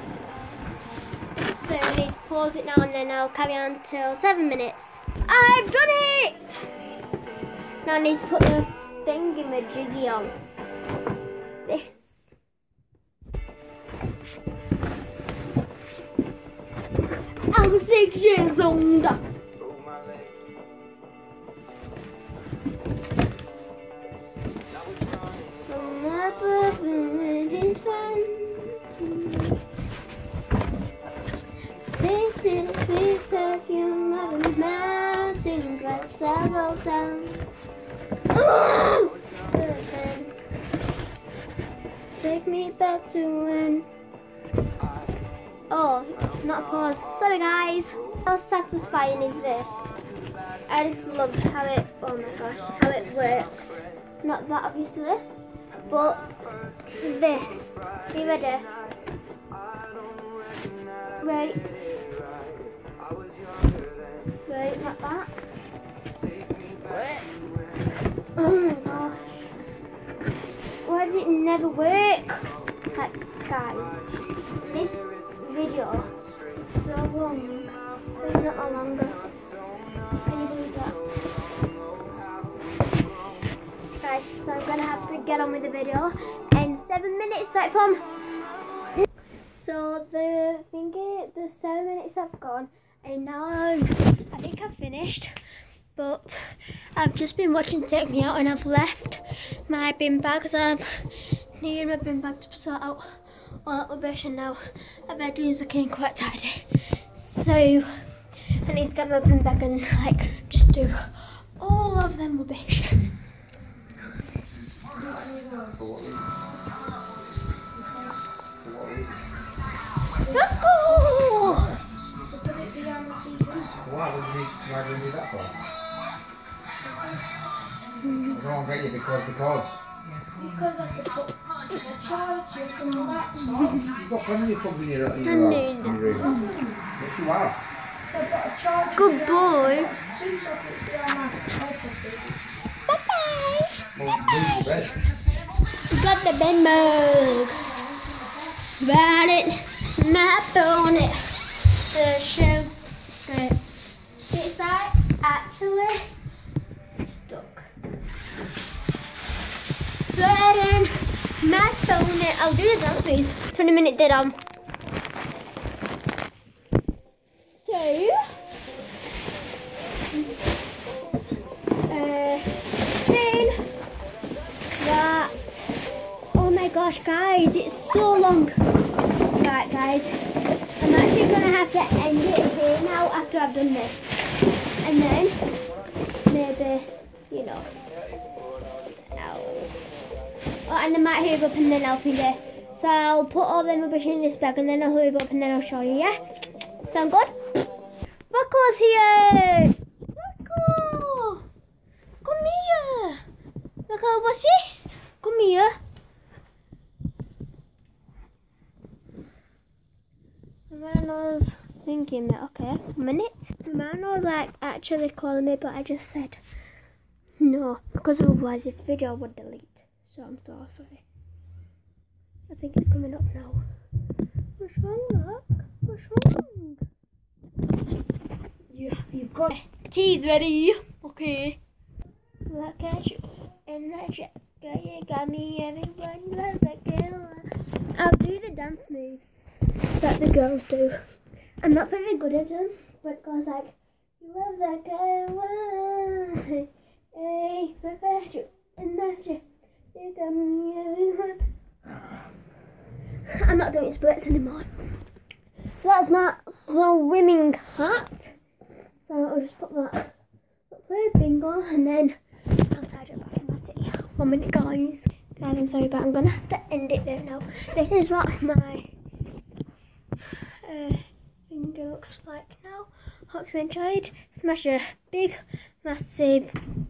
So I need to pause it now and then I'll carry on till seven minutes. I've done it! Now I need to put the thing in the jiggy on. This. I'm six years old. Tasted sweet perfume of a mountain grass I rolled Take me back to when. Oh, it's not a pause. Sorry, guys. How satisfying is this? I just love how it. Oh my gosh, how it works. Not that obviously, but this. Be ready. Right. Right, like that. Oh my gosh. Why does it never work? Like, guys, this video is so long. It's not the longest. Can you believe that? Guys, so I'm gonna have to get on with the video in seven minutes, like from. So the thingy, the seven minutes have gone, and now I'm, I think I've finished but I've just been watching Take Me Out and I've left my bin bag because I've needed my bin bag to sort out all that rubbish and now my bedroom's looking quite tidy. So I need to get my bin bag and like just do all of them rubbish. Oh! Why we, that for? I don't because, because. Because I could put a charger from the laptop. You've got plenty of plugs in your, in your, in your room. What you have? So I've got a charger. Good boy. I've Two sockets behind my headset. Bye bye. Well, move your bed. Got the bin. Got it. Not on it. The show. Right. It's like stuck. Burden. I'll do the dance please. 20 minute dead on. So, uh, then that. Oh my gosh, guys, it's so long. Right, guys, I'm actually gonna have to end it here now after I've done this, and then and I might hoover up and then I'll finish it. So I'll put all the rubbish in this bag and then I'll hoover up and then I'll show you, yeah? Sound good? Rocco's here! Rocco! Come here! Rocco, what's this? Come here. Mano's thinking that, okay, a minute. Mano's like actually calling me, but I just said no, because otherwise this video would delete. So I'm so sorry. I think it's coming up now. What's wrong, Mark? What's wrong? You, you've got. Tea's ready. Okay. Look at you in the dress. Girl, you got me. Everyone loves that girl. I'll do the dance moves that the girls do. I'm not very good at them, but goes like, you love that girl. Hey, look at you in the dress. I'm not doing splits anymore. So that's my swimming hat. So I'll just put that up there, bingo, and then I'll tidy in my tea. One minute, guys. Guys, I'm sorry, but I'm gonna have to end it there now. This is what my uh, finger looks like now. Hope you enjoyed. Smash a big, massive